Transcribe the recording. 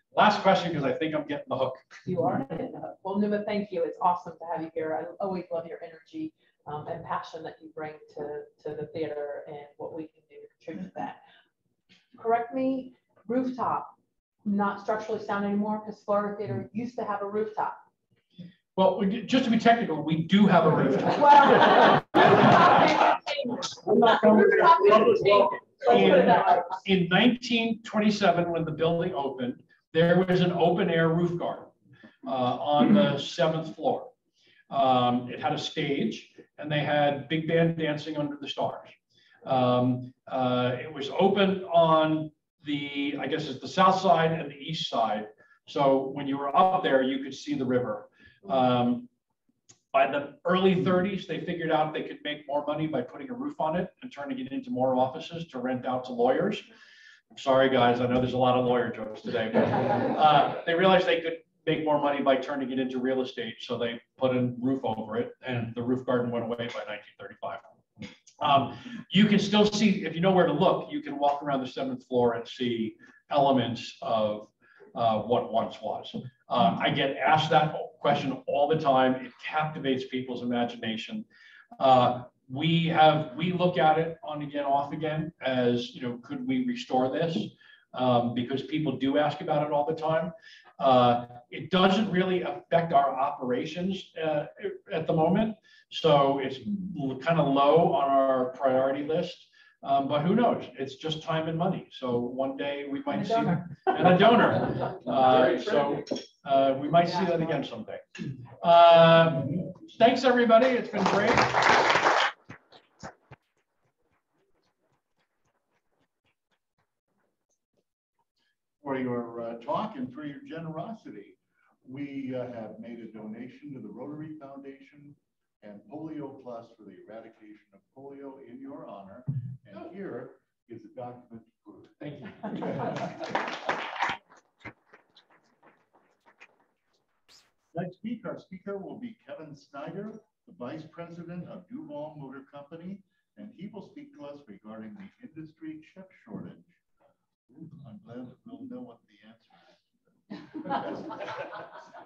Last question, because I think I'm getting the hook. You are. Getting the hook. Well, Numa, thank you. It's awesome to have you here. I always love your energy um, and passion that you bring to, to the theater and what we can do to contribute to that. Correct me, rooftop, not structurally sound anymore because Florida Theatre used to have a rooftop. Well, we- just to be technical, we do have a rooftop. Well, rooftop is taken. Let's put it that way. In 1927, when the building opened, there was an open air roof garden uh, on the seventh floor. Um, It had a stage and they had big band dancing under the stars. Um, uh, It was open on the, I guess it's the south side and the east side. So when you were up there, you could see the river. Um, by the early 30s, they figured out they could make more money by putting a roof on it and turning it into more offices to rent out to lawyers. I'm sorry, guys, I know there's a lot of lawyer jokes today, but uh, they realized they could make more money by turning it into real estate, so they put a roof over it, and the roof garden went away by 1935. Um, you can still see, if you know where to look, you can walk around the seventh floor and see elements of uh, what once was. Uh, I get asked that question all the time. It captivates people's imagination. Uh, we have, we look at it on again, off again as, you know, could we restore this? Um, because people do ask about it all the time. Uh, it doesn't really affect our operations uh, at the moment. So it's kind of low on our priority list. Um, but who knows? It's just time and money. So one day we might And see and a donor. Uh, so uh, we might see that again someday. Um, thanks, everybody. It's been great. for your uh, talk and for your generosity. We uh, have made a donation to the Rotary Foundation and Polio Plus for the eradication of polio in your honor. And here is a document to prove. Thank you. Next speaker, our speaker will be Kevin Snyder, the Vice President of Duval Motor Company, and he will speak to us regarding the industry chip shortage. I'm glad that we'll know what the answer is.